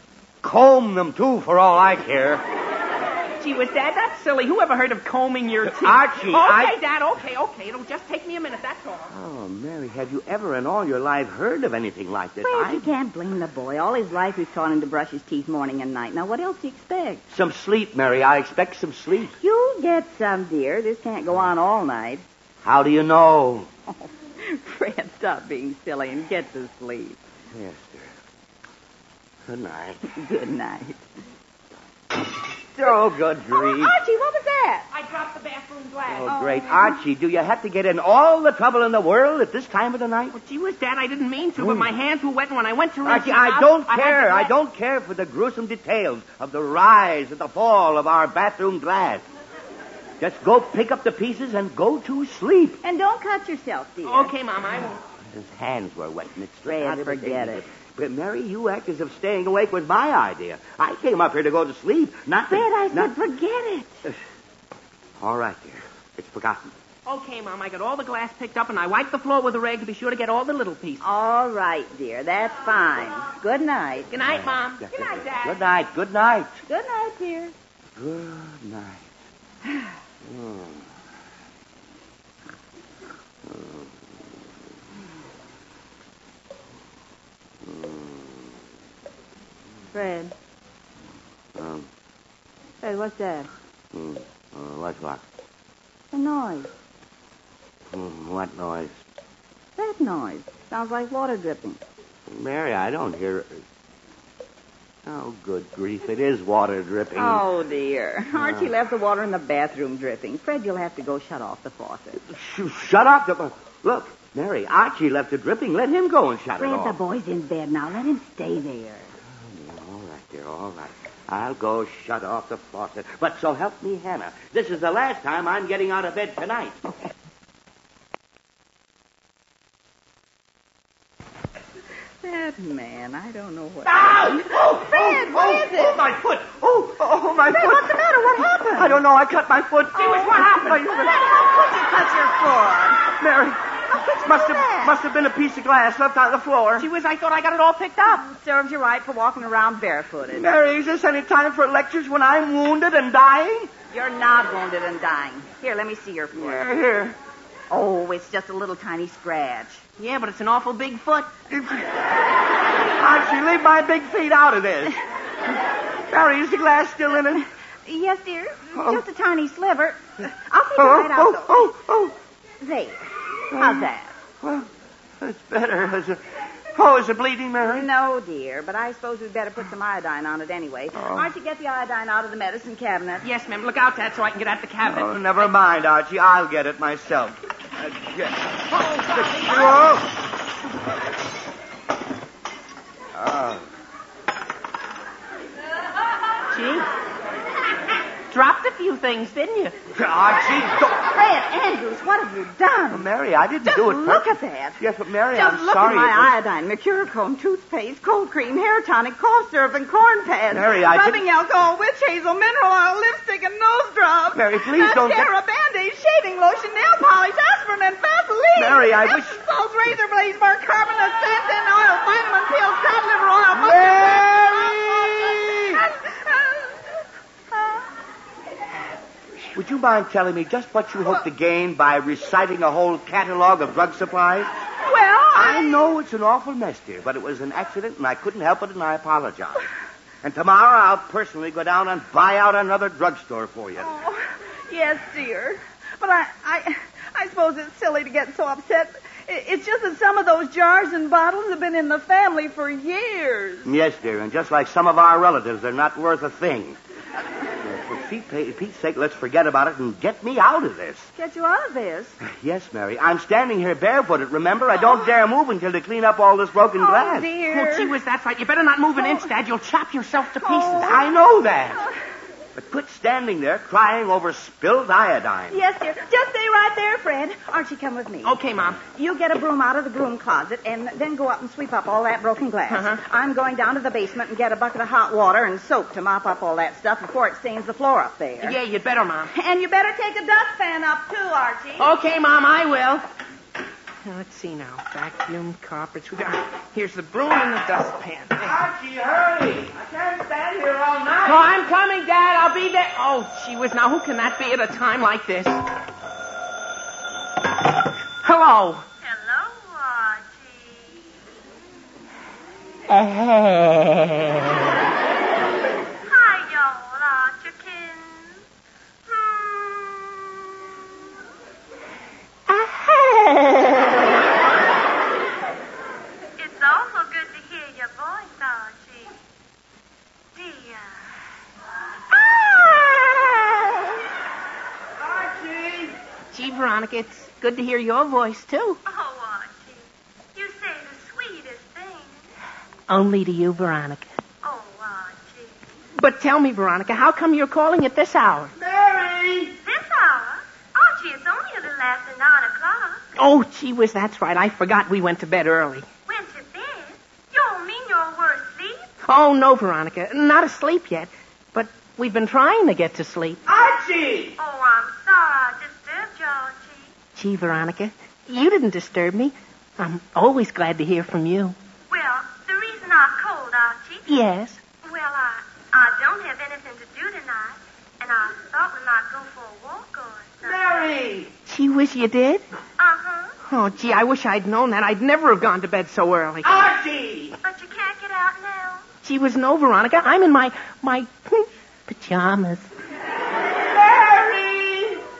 Comb them, too, for all I care. Archie with that? That's silly. Who ever heard of combing your teeth? Archie, Okay, I- Dad, okay, okay. It'll just take me a minute, that's all. Oh, Mary, have you ever in all your life heard of anything like this? Well, I- you can't blame the boy. All his life we've taught him to brush his teeth morning and night. Now, what else do you expect? Some sleep, Mary. I expect some sleep. You'll get some, dear. This can't go on all night. How do you know? Fred, stop being silly and get to sleep. Yes, dear. Good night. Good night. Oh, good grief. Archie, what was that? I dropped the bathroom glass. Oh, great. Archie, do you have to get in all the trouble in the world at this time of the night? Hmm. Gee whiz, Dad, I didn't mean to, but my hands were wet, and when I went to rinse Archie, them I out, don't had care. the I wet- don't care for the gruesome details of the rise and the fall of our bathroom glass. Just go pick up the pieces and go to sleep. And don't cut yourself, dear. Okay, Mom, I won't. His hands were wet, and it's Fred, Ah, out of his forget hands. it. But Mary, you act as if staying awake was my idea. I came up here to go to sleep, not to- Fred, I not... forget it. All right, dear. It's forgotten. Okay, Mom, I got all the glass picked up, and I wiped the floor with a rag to be sure to get all the little pieces. All right, dear. That's fine. Good night. Good night, Mom. Good night, Dad. Good night. Good night. Good night, dear. Good night. Mm. Mm. Fred, Um, Fred, what's that? mm, uh, what's what? The noise. Mm, what noise? That noise. Sounds like water dripping. Mary, I don't hear. Oh, good grief. It is water dripping. Oh, dear. Archie Ah. left the water in the bathroom dripping. Fred, you'll have to go shut off the faucet. Sh- shut up. The... Look, Mary, Archie left it dripping. Let him go and shut it Fred, off. the boy's in bed now. Let him stay there. All right, dear, all right. I'll go shut off the faucet. But so help me, Hannah. This is the last time I'm getting out of bed tonight. That man, I don't know what. Ow! Oh, Fred, oh, what oh, is it? Oh, my foot! Oh, oh, oh, my Fred, foot! what's the matter? What happened? I don't know. I cut my foot. Gee whiz, what happened? I- Fred, how could you cut your foot? Mary, must have that? must have been a piece of glass left on the floor. She was. I thought I got it all picked up. Serves you right for walking around barefooted. Mary, is this any time for lectures when I'm wounded and dying? You're not wounded and dying. Here, let me see your foot. Here, here. Oh, it's just a little tiny scratch. Yeah, but it's an awful big foot. Archie, leave my big feet out of this. Mary, is the glass still in it? Yes, dear. Oh. Just a tiny sliver. I'll take it Oh, right oh, out, though. oh, oh. There. How's that? Well, it's better. Is it... Oh, is it bleeding, Mary? No, dear, but I suppose we'd better put some iodine on it anyway. Oh. Aren't you get the iodine out of the medicine cabinet? Yes, ma'am. Look out, Dad, so I can get out the cabinet. Oh, never mind, Archie. I'll get it myself. Uh, yeah. Whoa! Uh. Oh, Gee. Dropped a few things, didn't you? Archie, don't- Fred Andrews, what have you done? Mary, I didn't Just do it. look pur- at that. Yes, but Mary, Just I'm look sorry. at it my was- iodine, mercurochrome, toothpaste, cold cream, hair tonic, cough syrup, and corn pads. Mary, I Rubbing didn't- alcohol, witch hazel, mineral oil, lipstick, and nose drops. Mary, please don't get- Mascara, band-aid, shaving lotion, nail polish, aspirin, and Vaseline. Mary, I wish- Epsom salts, razor blades, bicarbonate, santan oil, vitamin pills, cod liver oil, mustard Mary! Would you mind telling me just what you hope to gain by reciting a whole catalog of drug supplies? Well, I know it's an awful mess, dear, but it was an accident and I couldn't help it and I apologize. And tomorrow I'll personally go down and buy out another drugstore for you. Oh. Yes, dear. But I, I, I suppose it's silly to get so upset. I- It's just that some of those jars and bottles have been in the family for years. Yes, dear, and just like some of our relatives, they're not worth a thing. For Pete- for Pete's sake, let's forget about it and get me out of this. Get you out of this. Yes, Mary. I'm standing here barefooted, remember? I don't dare move until they clean up all this broken glass. dear. Oh, gee whiz, that's right. You better not move an inch, Dad. You'll chop yourself to pieces. I know that. But quit standing there crying over spilled iodine. Yes, dear. Just stay right there, Fred. Archie, come with me. Okay, Mom. You get a broom out of the broom closet and then go up and sweep up all that broken glass. Uh-huh. I'm going down to the basement and get a bucket of hot water and soap to mop up all that stuff before it stains the floor up there. Yeah, you'd better, Mom. And you better take a dustpan up, too, Archie. Okay, Mom, I will. Now, let's see now. Vacuum, carpets. We got, here's the broom and the dustpan. Archie, hurry! I can't stand here all night. Oh, I'm coming, Dad. I'll be there. Oh, gee whiz. Now, who can that be at a time like this? Hello. Uh, It's awful good to hear your voice, Archie. Dear. Ah! Archie! Gee, Veronica, it's good to hear your voice, too. Oh, Archie. You say the sweetest things. Only to you, Veronica. Oh, Archie. But tell me, Veronica, how come you're calling at this hour? Mary! This hour? Archie, it's only a little after nine o'clock. Oh, gee whiz, that's right. I forgot we went to bed early. Went to bed? You don't mean you're worth asleep? Oh, no, Veronica, not asleep yet. But we've been trying to get to sleep. Archie! Oh, I'm sorry I disturbed you, Archie. Gee, Veronica, you didn't disturb me. I'm always glad to hear from you. Well, the reason I called, Archie. Yes. Well, I, I don't have anything to do tonight, and I thought we might go for a walk or something. Mary! Gee whiz, you did? Uh-huh. Oh, gee, I wish I'd known that. I'd never have gone to bed so early. Archie! But you can't get out now. Gee whiz, no, Veronica. I'm in my, my pajamas. Mary!